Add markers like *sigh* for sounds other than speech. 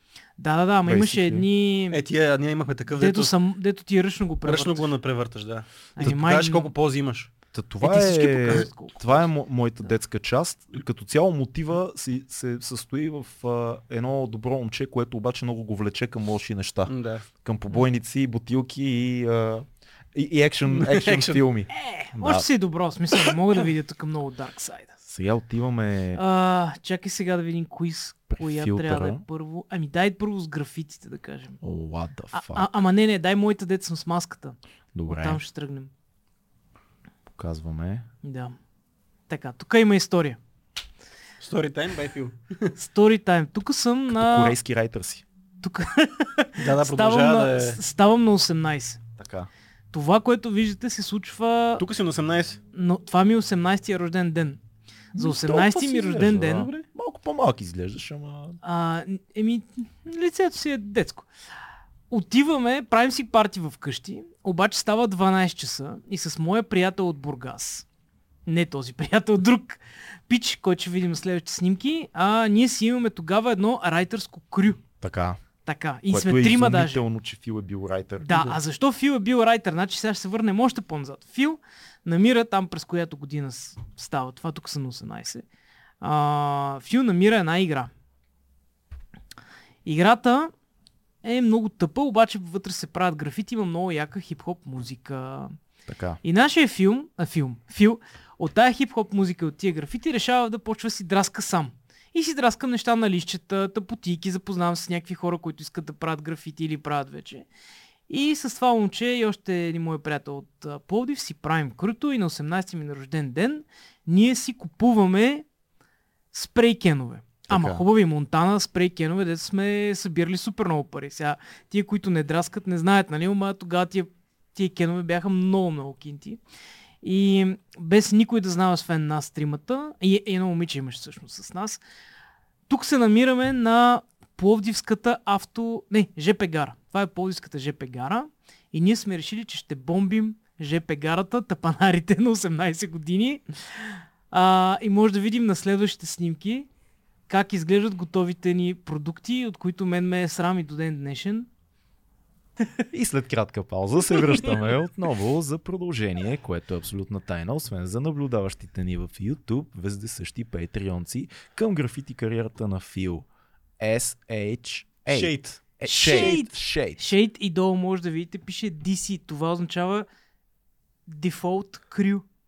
Да, да, да, ама имаше Basically. едни... Е, тия, ние имахме такъв, Дето, дето, сам, дето ти е ръчно го превърта. ръчно го напревърташ, да. И Ами, да май- покажеш колко пози имаш. Та Е, това ти всички е... показват колко. Това е мо- моята детска част. Като цяло мотива си, се състои в а, едно добро момче, което обаче много го влече към лоши неща. М, Да. Към побойници, бутилки и, а, и, и *laughs* екшен, екшен Екшен. филми. Е, Да. още си е добро, в смисъл не мога да видя тук много Dark Side. Сега отиваме... А, чакай сега да видим кои с При коя Е. филтъра. трябва да е първо. Ами дай първо с графитите да кажем. Oh, what the А, fuck. а, ама не, не, дай моята дет съм с маската. Добре, Там ще тръгнем. показваме. Да. Така, тук има история. Story time by Phil. Story time. Тук съм На... на... Корейски райтър си. Тук Да, да, ставам, продължава на... да е. с- ставам на 18. Така. Това, което виждате, се случва... Тук си на 18. Но това ми е 18-я рожден ден. За Ми, 18-ти Ами, толкова ми е си рожден изглежда, да. ден, Добре. Малко по-малък изглеждаш, ама... а, еми, лицето си е детско. Отиваме, правим си парти вкъщи, обаче става 12 часа и с моя приятел от Бургас, не този приятел, *laughs* друг пич, който ще видим в следващите снимки, а ние си имаме тогава едно райтърско крю. Така. Така. И което сме е трима даже. изумително, че Фил е бил райтър. Да, а защо Фил е бил райтер? Значи сега ще се върнем още по-назад. Фил намира там през която година с- става. Това тук са на 18. А, Фил намира една игра. Играта е много тъпа, обаче вътре се правят графити, има много яка хип-хоп музика. Така. И нашия филм, а филм, Фил, от тая хип-хоп музика и от тия графити решава да почва си драска сам. И си драскам неща на лищета, тъпотийки, запознавам се с някакви хора, които искат да правят графити или правят вече. И с това момче и още един мой приятел от а, Пловдив си правим круто и на 18 ми на рожден ден ние си купуваме спрейкенове. Ама Така. хубави Монтана, спрейкенове, дето сме събирали супер много пари. Сега тия, които не драскат, не знаят, нали? Ама тогава тия, тия кенове бяха много-много кинти. И без никой да знае, освен нас тримата, и едно момиче имаше всъщност с нас, тук се намираме на Пловдивската авто... Не, ЖП гара. Това е Пловдивската ЖП гара. И ние сме решили, че ще бомбим ЖП гарата, тапанарите на 18 години. А, и може да видим на следващите снимки как изглеждат готовите ни продукти, от които мен ме е срам и до ден днешен. И след кратка пауза се *laughs* връщаме отново за продължение, което е абсолютна тайна, освен за наблюдаващите ни в YouTube, вездесъщи патреонци, към графити кариерата на Фил. S-H... Shade. Е, Shade. Shade. Shade. Shade и долу може да видите, пише DC. Това означава Default Crew.